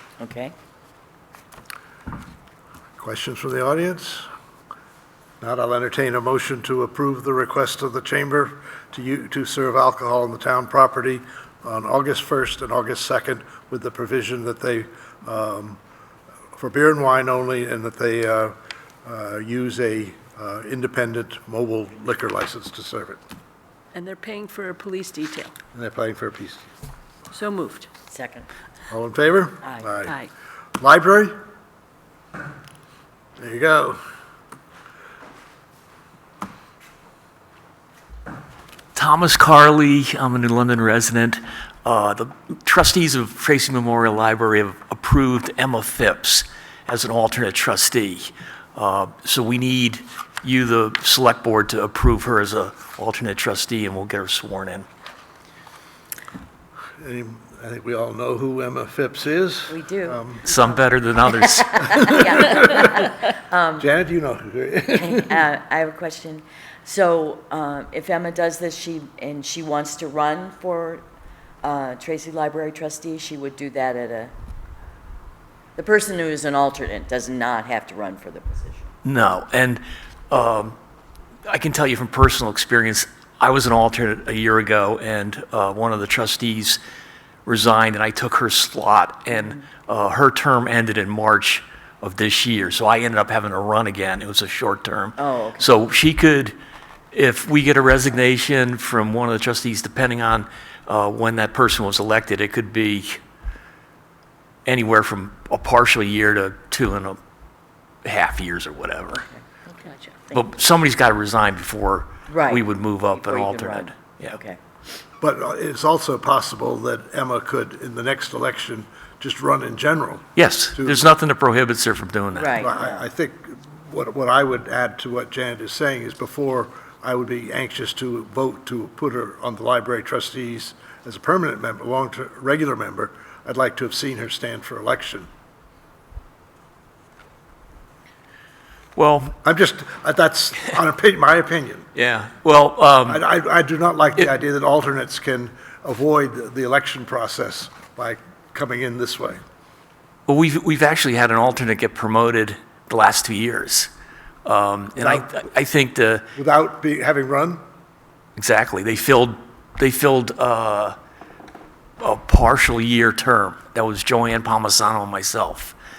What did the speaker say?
Okay. Questions from the audience? Not, I'll entertain a motion to approve the request of the chamber to you, to serve alcohol on the town property on August 1st and August 2nd with the provision that they, um, for beer and wine only, and that they uh, uh, use a uh, independent mobile liquor license to serve it. And they're paying for a police detail. And they're playing for a piece. So moved. Second. All in favor? Aye. Aye. Library? There you go. Thomas Carley, I'm a New London resident. Uh, The trustees of Tracy Memorial Library have approved Emma Phipps as an alternate trustee. Uh, So we need you, the select board, to approve her as an alternate trustee, and we'll get her sworn in. Any- I think we all know who Emma Phipps is. We do. Some better than others. Janet, you know who Uh, I have a question. So um, if Emma does this, she, and she wants to run for uh, Tracy Library trustee, she would do that at a, the person who is an alternate does not have to run for the position. No, and um, I can tell you from personal experience, I was an alternate a year ago, and uh, one of the trustees resigned, and I took her slot, and uh, her term ended in March of this year, so I ended up having to run again. It was a short term. Oh, okay. So she could, if we get a resignation from one of the trustees, depending on uh, when that person was elected, it could be anywhere from a partial year to two and a half years or whatever. Gotcha. But somebody's got to resign before Right. we would move up an Before you can run. alternate. Yeah. Okay. But uh, it's also possible that Emma could, in the next election, just run in general. Yes, there's nothing that prohibits her from doing that. Right. I, I think what, what I would add to what Janet is saying is before, I would be anxious to vote to put her on the library trustees as a permanent member, long-term, regular member. I'd like to have seen her stand for election. Well, I'm just, uh, that's an opinion, my opinion. yeah, well, um, I, I, I do not like the idea that alternates can avoid the- the election process by coming in this way. well, we've, we've actually had an alternate get promoted the last two years. Um, And I, I think the, Without be, having run, exactly, they filled, they filled uh, a partial year term. That was Joanne Palmisano and myself.